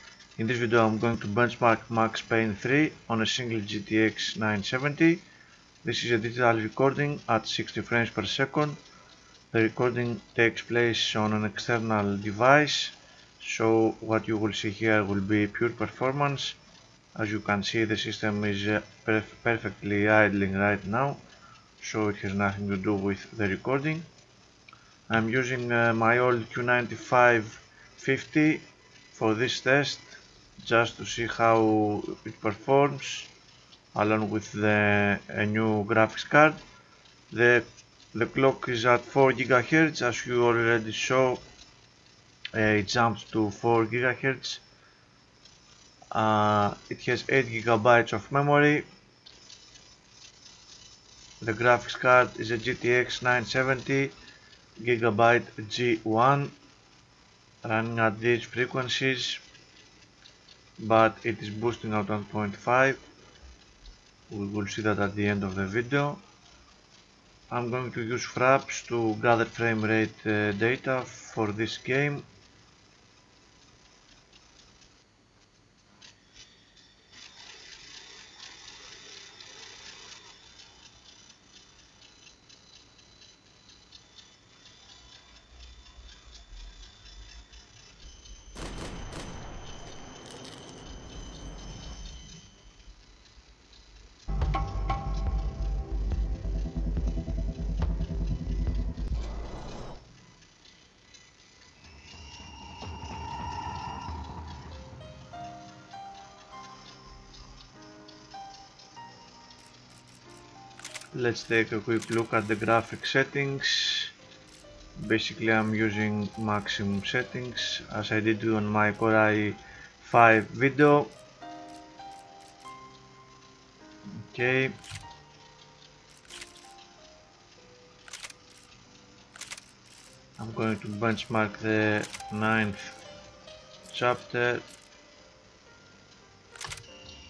In this video I'm going to benchmark Max Payne 3 on a single GTX 970. This is a digital recording at 60 frames per second. The recording takes place on an external device, so what you will see here will be pure performance. As you can see the system is uh, perf perfectly idling right now, so it has nothing to do with the recording. I'm using uh, my old Q95 50 for this test just to see how it performs along with the a new graphics card. The the clock is at 4 gigahertz as you already saw. Uh, it jumps to 4 gigahertz. Uh, it has 8 gigabytes of memory. The graphics card is a GTX 970 gigabyte G1 running at these frequencies but it is boosting at 1.5 we will see that at the end of the video. I'm going to use fraps to gather frame rate uh, data for this game let's take a quick look at the graphic settings. Basically I'm using maximum settings as I did on my Core i5 video. Okay. I'm going to benchmark the ninth chapter